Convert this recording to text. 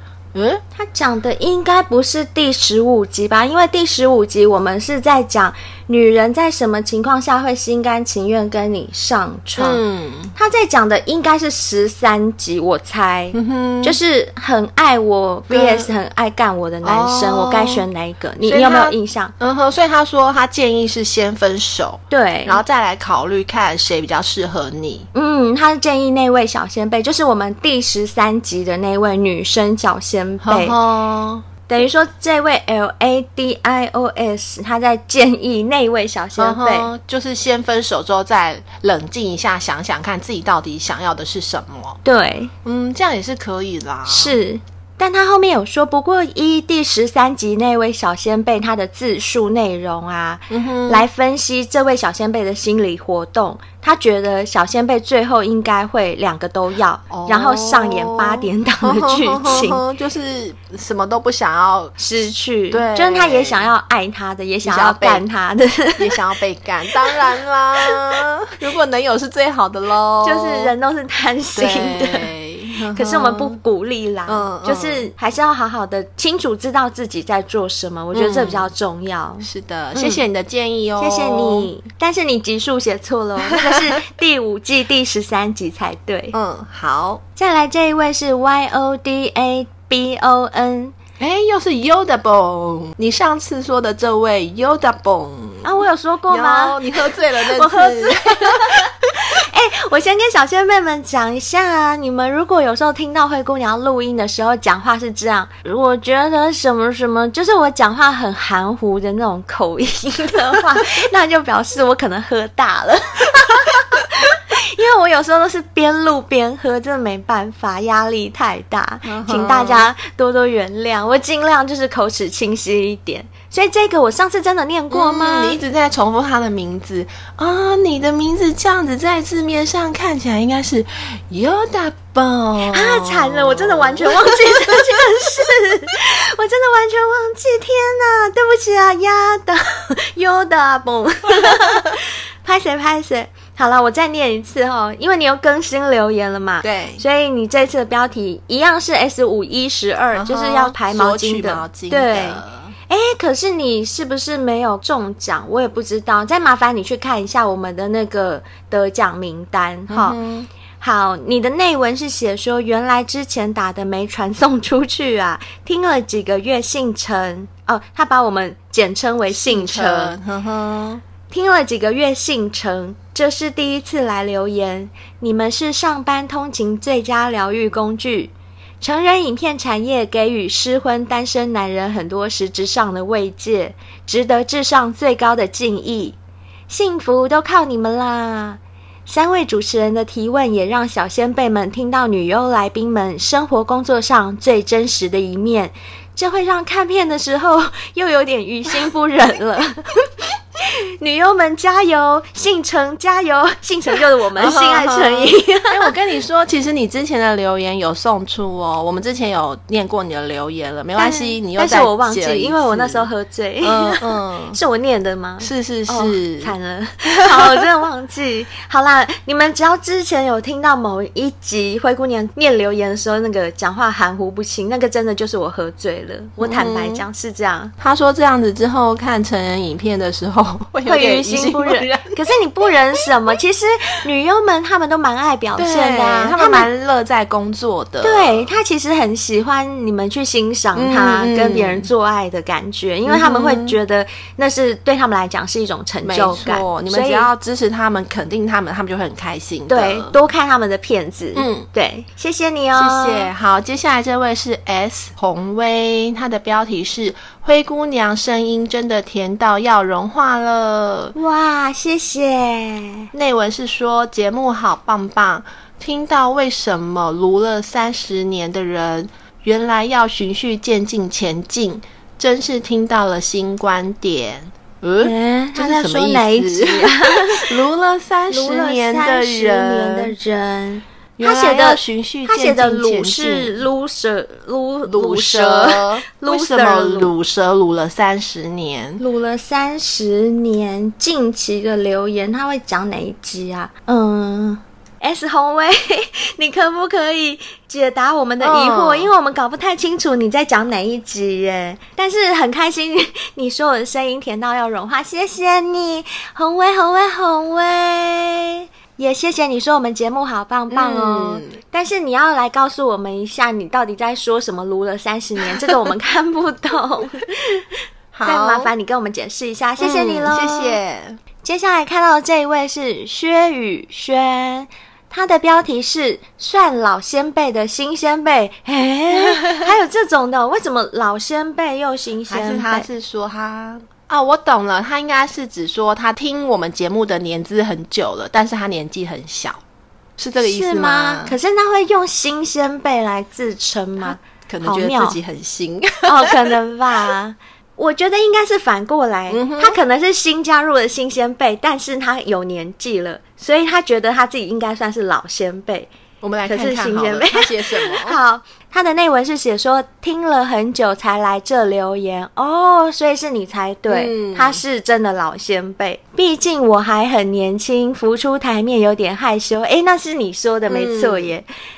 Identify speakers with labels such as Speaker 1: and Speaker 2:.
Speaker 1: 嗯，
Speaker 2: 他讲的应该不是第十五集吧？因为第十五集我们是在讲女人在什么情况下会心甘情愿跟你上床。
Speaker 1: 嗯，
Speaker 2: 他在讲的应该是十三集，我猜，
Speaker 1: 嗯
Speaker 2: 就是很爱我 VS 很爱干我的男生，
Speaker 1: 哦
Speaker 2: 我该选哪一个？你
Speaker 1: 所以
Speaker 2: 你有没
Speaker 1: 他
Speaker 2: 有印象？
Speaker 1: 嗯哼，所以他说他建议是先分手，
Speaker 2: 对，
Speaker 1: 然后再来考虑看谁比较适合你。
Speaker 2: 嗯，他是建议那位小先辈，就是我们第十三集的那位女生小先
Speaker 1: 呵
Speaker 2: 辈，
Speaker 1: 呵，
Speaker 2: 等于说这位 L A D I O S 他在建议那位小先
Speaker 1: 呵
Speaker 2: 辈。
Speaker 1: 呵，嗯就是先分手之后再冷静一下，想想看自己到底想要的是什么。
Speaker 2: 对，
Speaker 1: 嗯，这样也是可以啦。
Speaker 2: 是。但他后面有说，不过依第十三集那位小先辈他的自述内容啊，
Speaker 1: 嗯
Speaker 2: 来分析这位小先辈的心理活动，他觉得小先辈最后应该会两个都要，
Speaker 1: 哦
Speaker 2: 然后上演八点档的剧 情，
Speaker 1: 就是什么都不想要，
Speaker 2: 失去，
Speaker 1: 对
Speaker 2: 就是他也想要爱他的，也想
Speaker 1: 想
Speaker 2: 要
Speaker 1: 要被
Speaker 2: 干他的，
Speaker 1: 也想要被 干。当然啦， 如果能有是最好的喽。
Speaker 2: 就是人都是贪心的。
Speaker 1: 对，
Speaker 2: 可是我们不鼓励啦，
Speaker 1: 嗯嗯
Speaker 2: 就是还是要好好的清楚知道自己在做什么，我觉得这比较重要。
Speaker 1: 是的，谢嗯谢你的建议哦，
Speaker 2: 嗯谢谢。你，但是你集数写错了哦，那个是第五季第十三集才对。
Speaker 1: 嗯，好。
Speaker 2: 再来这一位是 Y O D A B O N
Speaker 1: 哎，又是 Yodabon，你上次说的这位 Yodabon，
Speaker 2: 啊，我有说过吗？
Speaker 1: 你喝醉了 那次，
Speaker 2: 我喝醉。哎、 我先跟小仙妹们讲一下啊，你们如果有时候听到灰姑娘录音的时候讲话是这样，我觉得什么什么，就是我讲话很含糊的那种口音的话， 那就表示我可能喝大了。 因为我有时候都是边录边喝，真的没办法，压力太大，
Speaker 1: 嗯
Speaker 2: 请大家多多原谅。我尽量就是口齿清晰一点，所以这个我上次真的念过吗？
Speaker 1: 嗯你一直在重复他的名字啊，你的名字这样子在字面上看起来应该是 Yodabon
Speaker 2: 啊，惨了！我真的完全忘记这件事，我真的完全忘记。天哪，对不起啊，呀的， 优的嘣， 拍谁拍谁。好了，我再念一次哦，因为你又更新留言了嘛。。
Speaker 1: 对，
Speaker 2: 所以你这次的标题一样是 S 五一十二，就是要排毛巾的。
Speaker 1: 毛巾的
Speaker 2: 对，哎，可是你是不是没有中奖？我也不知道，再麻烦你去看一下我们的那个得奖名单哈。好，你的内文是写说，原来之前打的没传送出去啊，听了几个月姓陈哦，他把我们简称为姓陈，
Speaker 1: 车，呵呵，
Speaker 2: 听了几个月姓陈，这是第一次来留言。你们是上班通勤最佳疗愈工具。成人影片产业给予失婚单身男人很多实质上的慰藉，值得致上最高的敬意。幸福都靠你们啦！三位主持人的提问也让小先辈们听到女优来宾们生活工作上最真实的一面，这会让看片的时候又有点于心不忍了。女优们加油，信诚 加油，信诚就是我
Speaker 1: 哦
Speaker 2: 们性爱成瘾。
Speaker 1: 哎、我跟你说，其实你之前的留言有送出哦，我们之前有念过你的留言了，没关系，你又
Speaker 2: 但是
Speaker 1: 再
Speaker 2: 我忘记
Speaker 1: 写了，一
Speaker 2: 因为我那
Speaker 1: 次
Speaker 2: 时候，喝醉。
Speaker 1: 嗯嗯，
Speaker 2: 是我念的吗？
Speaker 1: 是是
Speaker 2: 哦
Speaker 1: 是，
Speaker 2: 惨、了，好，我真的忘记。好啦，你们只要之前有听到某一集灰姑娘念留言的时候，那个讲话含糊不清，那个真的就是我喝醉了。我坦白讲是这样，
Speaker 1: 他说这样子之后看成人影片的时候会有
Speaker 2: 会
Speaker 1: 点
Speaker 2: 于心
Speaker 1: 不
Speaker 2: 不忍。可是你不忍什么？其实女优们她们都蛮爱表
Speaker 1: 对，
Speaker 2: 现的、啊，
Speaker 1: 他们蛮乐在工作的，
Speaker 2: 对他其实很喜欢你们去欣赏他
Speaker 1: 呃嗯嗯嗯
Speaker 2: 跟别人做爱的感觉，因为他们会觉得那是对他们来讲是一种成
Speaker 1: 没
Speaker 2: 就感
Speaker 1: 错，。你
Speaker 2: 所
Speaker 1: 们
Speaker 2: 以
Speaker 1: 只要支持他们、肯定他们，他们就会很开心的。
Speaker 2: 对，多看他们的片子。
Speaker 1: 嗯
Speaker 2: 嗯，对，谢谢你哦，
Speaker 1: 谢谢。。好，接下来这位是 S 红薇，她的标题是《灰姑娘声音真的甜到要融化了》，
Speaker 2: 哇，谢谢！
Speaker 1: 内文是说节目好棒棒，听到为什么撸了三十年的人，原来要循序渐进前进，真是听到了新观点。嗯，
Speaker 2: 嗯，
Speaker 1: 这
Speaker 2: 他
Speaker 1: 是
Speaker 2: 在
Speaker 1: 什么
Speaker 2: 说哪
Speaker 1: 意
Speaker 2: 一
Speaker 1: 思
Speaker 2: 集 啊？
Speaker 1: 撸了三十
Speaker 2: 撸了
Speaker 1: 年的
Speaker 2: 三十年的
Speaker 1: 人，
Speaker 2: 人，
Speaker 1: 原来
Speaker 2: 他写的
Speaker 1: 要循序
Speaker 2: 他写
Speaker 1: 渐
Speaker 2: 的
Speaker 1: 进前
Speaker 2: 卤
Speaker 1: 进。
Speaker 2: 是撸蛇撸
Speaker 1: 卤
Speaker 2: 蛇，
Speaker 1: 蛇，
Speaker 2: Loser
Speaker 1: 为什么
Speaker 2: 卤
Speaker 1: 卤蛇卤了三十年？
Speaker 2: 撸了三十年。近期的留言他会讲哪一集啊？嗯。S 红威， 你可不可以解答我们的疑惑？
Speaker 1: 嗯
Speaker 2: 因为我们搞不太清楚你在讲哪一集耶。但是很开心， 你说我的声音甜到要融化，谢谢你，红威，红威，红威。也谢谢你说我们节目好棒棒哦，
Speaker 1: 嗯
Speaker 2: 但是你要来告诉我们一下，你到底在说什么？撸了三十年，这个我们看不 懂。
Speaker 1: 好，
Speaker 2: 再麻烦你跟我们解释一下，谢谢你
Speaker 1: 了，
Speaker 2: 喽、
Speaker 1: 嗯谢。谢。
Speaker 2: 接下来看到的这一位是薛宇轩，他的标题是“算老先辈的新先辈”， 哎，还有这种的，为什么老先辈又新
Speaker 1: 还
Speaker 2: 先
Speaker 1: 是他
Speaker 2: 辈？
Speaker 1: 是说他哦，我懂了，他应该是指说他听我们节目的年资很久了，但是他年纪很小，是这个意思
Speaker 2: 是吗？可是他会用新先辈来自称吗？
Speaker 1: 可能觉
Speaker 2: 好
Speaker 1: 得
Speaker 2: 妙
Speaker 1: 自己很新，
Speaker 2: 哦，可能吧。我觉得应该是反过来，
Speaker 1: 嗯哼
Speaker 2: 他可能是新加入的新先辈，但是他有年纪了，所以他觉得他自己应该算是老先辈。
Speaker 1: 我们来
Speaker 2: 可
Speaker 1: 看
Speaker 2: 是
Speaker 1: 看好
Speaker 2: 新鲜
Speaker 1: 了，
Speaker 2: 妹
Speaker 1: 他写什 么？
Speaker 2: 好，他的内文是写说听了很久才来这留言哦，所以是你猜对，
Speaker 1: 嗯
Speaker 2: 他是真的老先辈。毕竟我还很年轻，浮出台面有点害羞。诶，那是你说的，没错耶。
Speaker 1: 嗯